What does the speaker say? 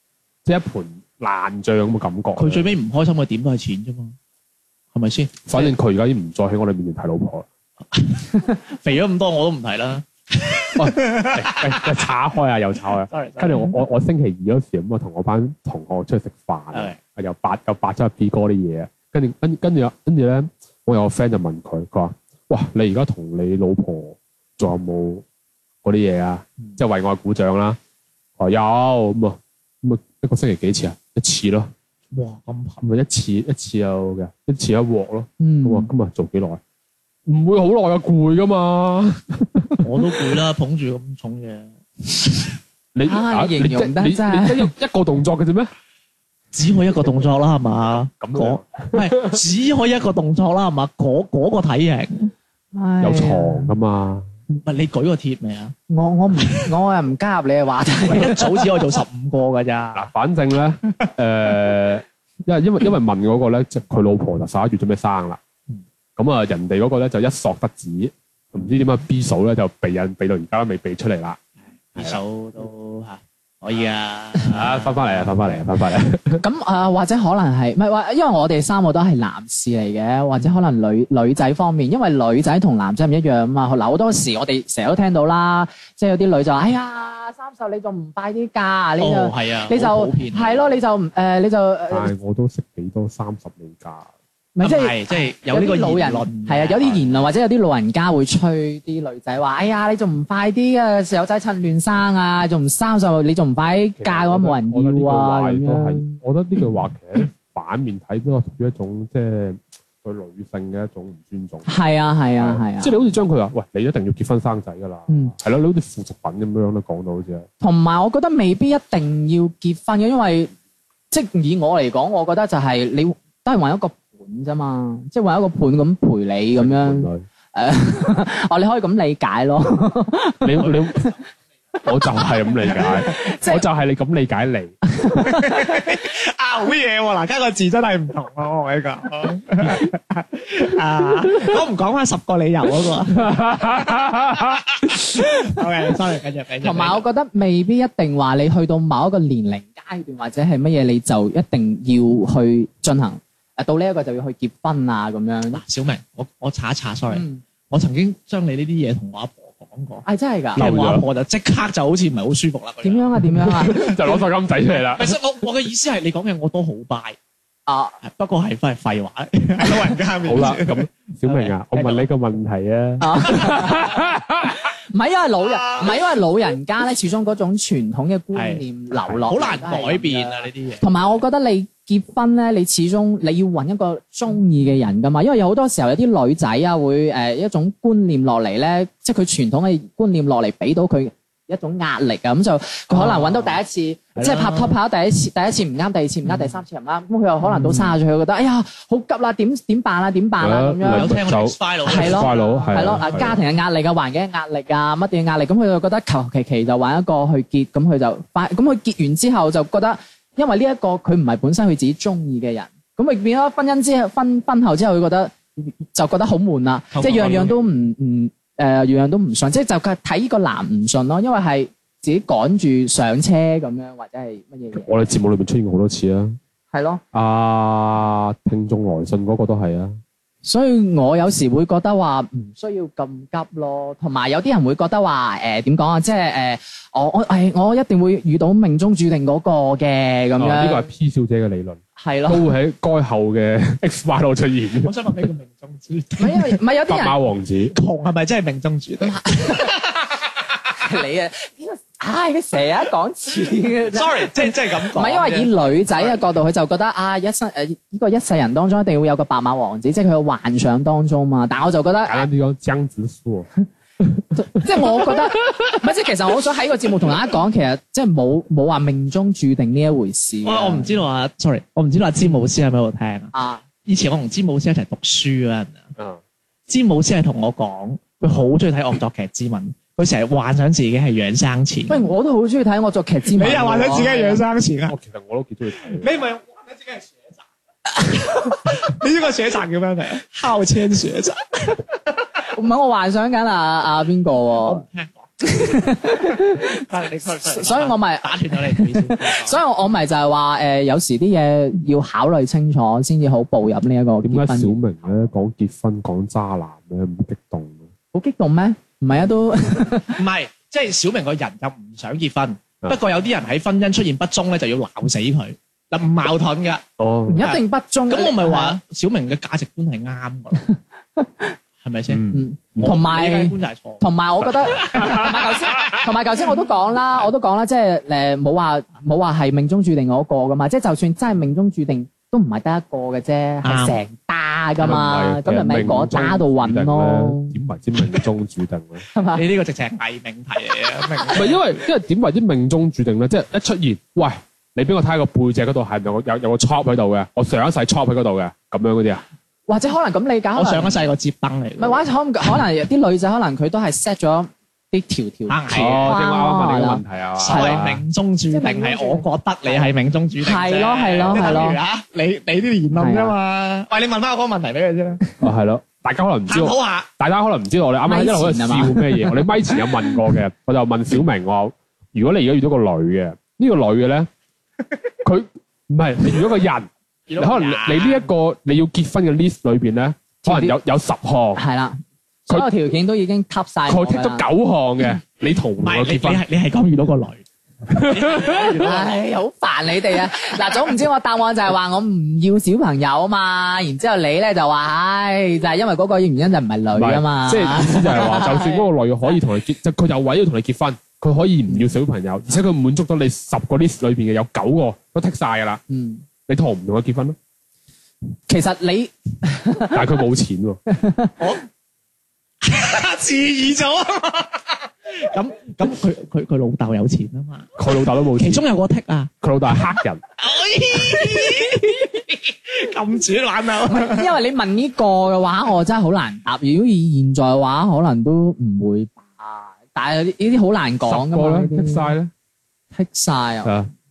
即係一盤爛醬咁嘅感覺。佢最尾唔開心嘅點都係錢啫嘛，係咪先？反正佢而家已經唔再喺我哋面前提 老婆啦。肥咗咁多我都唔提啦。喂喂岔開啊，又岔開啊！ sorry，嗯跟住我我我星期二嗰時咁啊，同我班同學出去食飯啊，又八又八咗阿 B 哥啲嘢啊。跟住跟跟住跟住咧，我有個 friend 就問佢，佢話：哇，你而家同你老婆仲有冇嗰啲嘢啊？嗯即係為我鼓掌啦。我話有咁啊，咁啊一個星期幾次啊？一次咯，哇咁頻，咁啊一次一次有嘅，一次一鑊咯。咁啊嗯，咁啊做幾耐？唔會好耐啊，攰噶嘛。我都攰啦，捧住咁重嘢，你啊你你形容得你真係你一一個動作嘅啫咩？只可以一個動作啦，係嘛？咁講樣唔係只可以一個動作啦，係嘛？嗰嗰個體型，唉有床噶嘛？唔係你舉個貼未啊？我我唔我又唔加入你嘅話題，一早只可以做十五個㗎咋。嗱，反 正咧，誒，因為因為因為問嗰個咧，即係佢老婆就十一月準備生啦。咁啊，人哋嗰個咧就一索得子，唔知點解 B 嫂咧就避孕避到而家都未避出嚟啦。二手都嚇可以啊。啊，翻翻嚟啊，翻翻嚟啊，翻翻嚟。咁啊、或者可能係唔係話，因為我哋三個都係男士嚟嘅，或者可能女女仔方面，因為女仔同男仔唔一樣啊嘛。嗱，好多時我哋成日都聽到啦，即係有啲女就話：哎呀，三十你仲唔快啲嫁？你就、哦，係啊，你就好普遍啊係咯，你就唔誒、你就但 誒啊係我都識幾多三十年假，唔係即啊唔係。係即係有呢個啲老言人論，係啊，有啲言論或者有啲老人家會催啲女仔話：哎呀，你仲唔快啲啊？有仔趁亂生啊，仲唔三十，你仲唔快啲嫁嘅話冇我覺得人要啊我覺咁得呢樣。句話亦都係，我覺得呢句話其實反面睇都係屬於一種即係對女性嘅一種唔尊重。係啊，係啊，係啊即係。你好似將佢話，喂，你一定要結婚生仔㗎啦，嗯係咯，你好似附屬品咁樣都講到好似係。同埋我覺得未必一定要結婚嘅，因為即係以我嚟講，我覺得就係你都係揾一個伴啫嘛，即係揾一個伴咁陪你咁樣。伴侶哦，你可以咁理解咯。你你 我就係咁 理解，我就係你咁理解你。 啊好嘢喎！嗱，家個字真係唔同啊，我同你講。 啊，我唔講翻十個理由 嗰個。OK，sorry，繼續繼續。同埋我覺得未必一定話你去到某一個年齡階段或者係乜嘢，你就一定要去進行。誒到呢一個就要去結婚啊咁樣嗱。，小明，我我查一查，sorry，嗯，我曾經將你呢啲嘢同我阿婆講過，啊真係㗎，留跟住我咗阿婆就即刻就好似唔係好舒服啦。佢點樣啊點樣啊？就攞手金仔出嚟啦唔。係，我我嘅意思係你講嘅我都好 buy，啊，不過係翻係廢話，喺老人家面 好前啦， 咁小明啊，我問你一個問題啊，哦唔係因為老人，唔係因為老人家咧，始終嗰種傳統嘅觀念流落，好難改變啊！呢啲嘢。同埋我覺得你結婚咧，你始終你要揾一個中意嘅人噶嘛，因為有好多時候有啲女仔啊會誒、呃一種觀念落嚟咧，即係佢傳統嘅觀念落嚟，俾到佢一種壓力啊，咁就佢可能揾到第一次，哦係啦嗯即係拍拖拍到第一次，第一次唔啱，第二次唔啱，第三次唔啱，咁佢又可能到三十歲，佢覺得哎呀好急啦，點點辦啊，點辦啊咁係啦樣有。聽我就 next file 係咯快佬係啊係咯，嗱，係啊家庭嘅壓力啊，環境嘅壓力啊，乜嘢壓力，咁佢就覺得求其其就揾一個去結，咁佢就快，咁佢結完之後就覺得，因為呢一個佢唔係本身佢自己中意嘅人，咁佢變咗婚姻之後婚婚後之後，佢覺得嗯就覺得好悶啦，透即過係樣樣都唔唔誒，樣樣都唔順，即係就佢睇呢個男唔順咯，因為係自己趕住上車咁樣，或者係乜嘢嘢，我哋節目裏面出現過好多次啊。係咯。啊，聽眾來信嗰個都係啊，所以我有時會覺得話唔需要咁急咯，同埋有啲人會覺得話誒點講啊，即係誒我我誒我一定會遇到命中注定嗰個嘅咁樣，啊呢個係 P 小姐嘅理論，係都咯，會喺該後嘅 X 八度出現。我想問你個命中注唔係因 為唔係有白啲人馬王子，窮係咪真係命中注定你啊，呢個唉你成日講錢 嘅啊啫。 ？Sorry，即係即係咁唔講。係因為以啊女仔嘅角度，佢就覺得啊，一生誒呢個一世人當中一定會有個白馬王子，即係佢嘅幻想當中嘛。但我就覺得 簡單啲講，江直樹。即係我覺得，唔係即係其實我想喺個節目同大家講，其實即係冇冇話命中注定呢一回事。我我唔知道啊，sorry，我唔知道阿詹姆斯喺咪喺度聽啊。啊，以前我同詹姆斯一齊讀書嗰陣啊，嗯，詹姆斯係同我講，佢好中意睇惡作劇之吻，佢成日幻想自己係養生錢。喂，我都好中意睇惡作劇之你吻喎。又幻想自己係養生錢啊？我其實我都幾中意睇嘅。你咪幻想自己係雪宅？ 你呢個雪宅叫咩名？烤青雪宅。唔係我幻想緊啊啊邊個喎我唔？聽講。啊你所以我咪打斷咗你。 所以我咪就係話誒，有時啲嘢要考慮清楚先至好步入呢一個點解結小婚。明咧講結婚講渣男咧咁激動啊嘅？好激動咩？唔係啊，都嗯唔係，即係小明個人又唔想結婚，不過有啲人喺婚姻出現不忠咧，就要鬧死佢。嗱，唔矛盾噶。哦唔一定不忠。咁我咪係話啊，小明嘅價值觀係啱噶， 係咪先？嗯，嗯，同埋我嘅價值觀就係錯。同埋我覺得，同埋頭先，同埋頭先我都講啦，我都講啦，即係誒冇話冇話係命中注定嗰個噶嘛，即係就算真係命中注定，都唔係得一個嘅啫，啱係成打噶嘛，咁人咪嗰打度揾咯，點為之命中注定咧？係嘛？你呢個直情係偽命題嚟嘅，明唔係因為因為點為之命中注定咧？即係一出現，喂，你俾我睇個背脊嗰度係咪有個有有個 chop 喺度嘅？我上一世 chop 喺嗰度嘅，咁樣嗰啲啊？或者可能咁理解，我可能上一世個接燈嚟唔係嘅。或者可唔可能有啲女仔可能佢都係 set 咗啲條條，啊哦，即係係，我啱啱問你個問題啊所係謂啊命中注定係我覺得你係命中注定啫。係咯係咯係咯即等於啊，你你啲言論啫嘛。喂，你問翻我嗰個問題俾佢先啦，嘛，係咯，大家可能唔知探道。討下。大家可能唔知道我哋啱啱一路喺度笑咩嘢，我哋咪前有問過嘅，我就問小明我：如果你而家遇到個女嘅，呢、個女嘅咧，佢唔係你遇到個人，你可能你呢一個你要結婚嘅 list 裏邊咧，可能有有十項，係啦，所有條件都已經吸晒佢我剔㗎咗啦。九項嘅，你同唔唔同係佢你你結婚？係你係講遇到個女，唉，好煩你哋啊！嗱，總唔知我答案就係話我唔要小朋友啊嘛，然之後你咧就話唉，就係因為嗰個原因就唔係唔女啊嘛，即係意思就係話，就算嗰個女可以同你結，就佢有位要同你結婚，佢可以唔要小朋友，而且佢滿足到你十個 list 裏邊嘅有九個都剔晒㗎啦，嗯，你同唔同佢結婚咯？其實你但係佢冇錢喎。自疑咗啊嘛。咁咁佢佢佢老豆有錢啊嘛，佢老豆都冇錢，其中有個剔啊，佢老豆係黑人，咁主玩啊！因為你問呢個嘅話，我真係好難答。如果以現在嘅話，可能都唔會吧。但係呢啲好難講十噶個嘛，呢咧，剔啲晒咧，剔晒啊，啊，